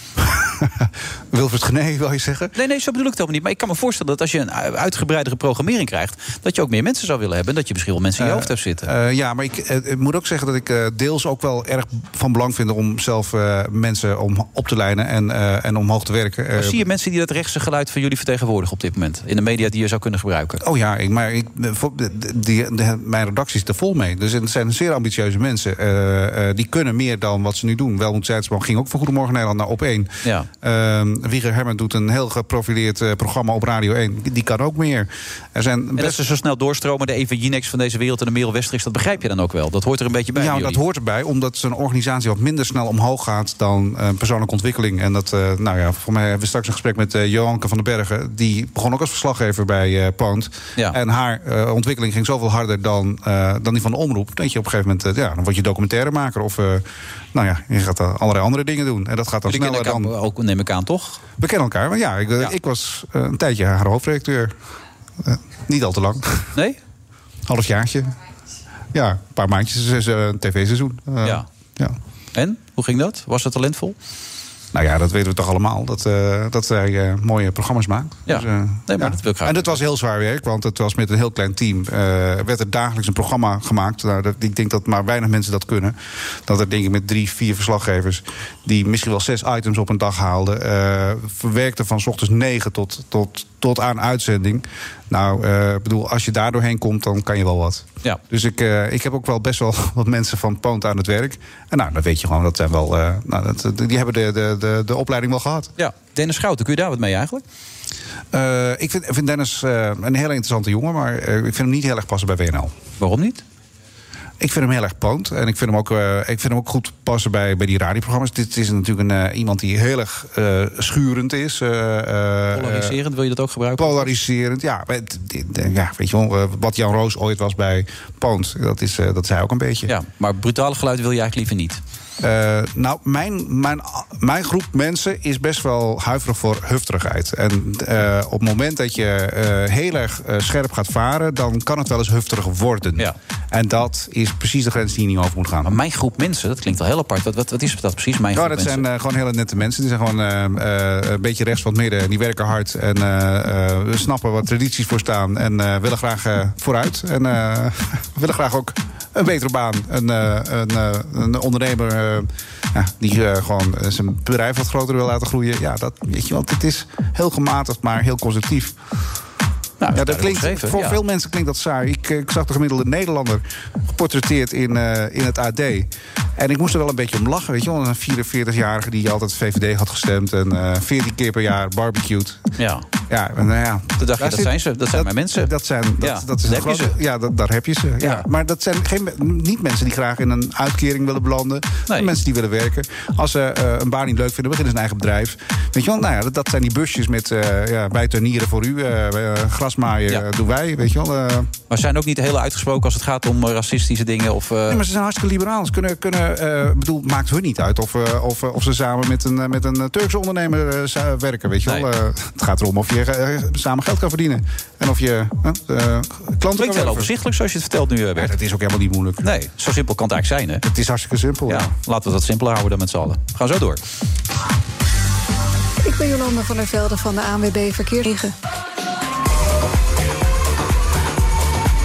Wilfred Gené, wil je zeggen? Nee, nee, zo bedoel ik het helemaal niet. Maar ik kan me voorstellen dat als je een uitgebreidere programmering krijgt... dat je ook meer mensen zou willen hebben. En dat je misschien wel mensen in je hoofd hebt zitten. Eh, ja, maar ik, eh, ik moet ook zeggen dat ik eh, deels ook wel erg van belang vind... om zelf eh, mensen om op te leiden en, eh, en omhoog te werken. Maar Eh, zie je mensen die dat rechtse geluid van jullie vertegenwoordigen op dit moment? In de media die je zou kunnen gebruiken? Oh ja, ik, maar ik, die, de- mijn redactie zit er vol mee. Dus het zijn zeer ambitieuze mensen. Eh, eh, die kunnen meer dan wat ze nu doen. Welmoed Zijtsman ging ook voor Goedemorgen Nederland naar op 1. Ja. Uh, Wieger Herman doet een heel geprofileerd eh, programma op Radio 1. Die, kan ook meer. Er zijn En dat ze zo snel doorstromen, de Eva Jinex van deze wereld en de Merel Westrix, dat begrijp je dan ook wel. Dat hoort er een beetje bij. Ja, bij dat hoort erbij, omdat zo'n organisatie wat minder snel omhoog gaat dan eh, persoonlijke ontwikkeling. En dat, eh, nou ja, voor mij hebben we straks een gesprek met Johanke van den Bergen. Die begon ook als verslaggever bij Poont. Ja. En haar ontwikkeling ging zoveel harder dan, dan die van de omroep. Dat je op een gegeven moment, ja, dan word je documentairemaker. Of, nou ja, je gaat eh, allerlei andere dingen doen. En dat gaat dan sneller dan... elkaar ook, neem ik aan, toch? We kennen elkaar, maar ja, ik, eh, ik was eh, een tijdje haar hoofdredacteur. Niet al te lang. Nee? Halfjaartje. Ja, een paar maandjes, een tv-seizoen. Ja. ja. En? Hoe ging dat? Was het talentvol? Nou ja, dat weten we toch allemaal. Dat, eh, dat zij eh, mooie programma's maakt. Ja. Dus, eh, Nee, maar ja. dat wil ik graag. En dat was heel zwaar werk, want het was met een heel klein team. werd er dagelijks een programma gemaakt. Nou, dat, ik denk dat maar weinig mensen dat kunnen. Dat er denk ik met drie, vier verslaggevers... die misschien wel zes items op een dag haalden... verwerkten van s ochtends negen tot, tot, tot aan uitzending. Nou, eh, ik bedoel, als je daar doorheen komt, dan kan je wel wat. Ja. Dus ik, eh, ik heb ook wel best wel wat mensen van Poont aan het werk. En nou, dan weet je gewoon, dat zijn wel. eh, nou, dat, die hebben de, de, de, de opleiding wel gehad. Ja, Dennis Schouten, kun je daar wat mee eigenlijk? Ik, vind, vind Dennis een hele interessante jongen, maar ik vind hem niet heel erg passen bij WNL. Waarom niet? Ik vind hem heel erg poont. En ik vind hem ook, eh, ik vind hem ook goed passen bij, bij die radioprogramma's. Dit is natuurlijk een, eh, iemand die heel erg eh, schurend is. Polariserend, wil je dat ook gebruiken? Polariserend, ja. Ja weet je wel, wat Jan Roos ooit was bij Poont, dat is, dat hij ook een beetje. Ja, maar brutale geluid wil je eigenlijk liever niet. Eh, nou, mijn, mijn, mijn groep mensen is best wel huiverig voor hufterigheid. En eh, op het moment dat je eh, heel erg scherp gaat varen... dan kan het wel eens hufterig worden. Ja. En dat is precies de grens die je niet over moet gaan. Maar mijn groep mensen, dat klinkt wel heel apart. Wat, wat, wat is dat precies, mijn Ja, groep dat mensen? zijn gewoon hele nette mensen. Die zijn gewoon een beetje rechts van het midden. Die werken hard en snappen wat tradities voor staan. En willen graag vooruit. En willen graag ook een betere baan. Een, eh, een, eh, een ondernemer eh, ja, die gewoon zijn bedrijf wat groter wil laten groeien. Ja, dat weet je wel. Het is heel gematigd, maar heel constructief. Nou, ja, dat klinkt, voor ja. veel mensen klinkt dat saai. Ik, eh, ik zag de gemiddelde Nederlander geportretteerd in, eh, in het AD. En ik moest er wel een beetje om lachen. Weet je wel, een 44-jarige die altijd VVD had gestemd... en eh 14 keer per jaar barbecued. Ja. Ja, nou ja. Toen dacht je, dat zit- zijn ze, dat zijn mijn mensen. Dat zijn, dat, Ja, dat is een grote-. Ja, dat, daar heb je ze. Ja. Ja. Maar dat zijn geen, niet mensen die graag in een uitkering willen belanden. Zijn Mensen die willen werken. Als ze een baan niet leuk vinden, beginnen ze een eigen bedrijf. Weet je wel, nou ja, dat, dat zijn die busjes met ja, wij tuinieren voor u. eh, grasmaaien eh, doen wij, weet je wel. eh. Maar zijn ook niet heel uitgesproken als het gaat om eh, racistische dingen? Of, eh, Nee, maar ze zijn hartstikke liberaal. Ze kunnen, kunnen eh, bedoel, maakt hun niet uit of, eh, of, of ze samen met een, met een Turkse ondernemer eh, werken. Weet je wel. Eh, het gaat erom of je samen geld kan verdienen. En of je klanten Klinkt kan wel overzichtelijk zoals je het vertelt nu, Bert. Het is ook helemaal niet moeilijk. Nee, zo simpel kan het eigenlijk zijn, hè? Het is hartstikke simpel. Ja, laten we dat simpeler houden dan met z'n allen. We gaan zo door. Ik ben Jolanda van der Velde van de ANWB Verkeer.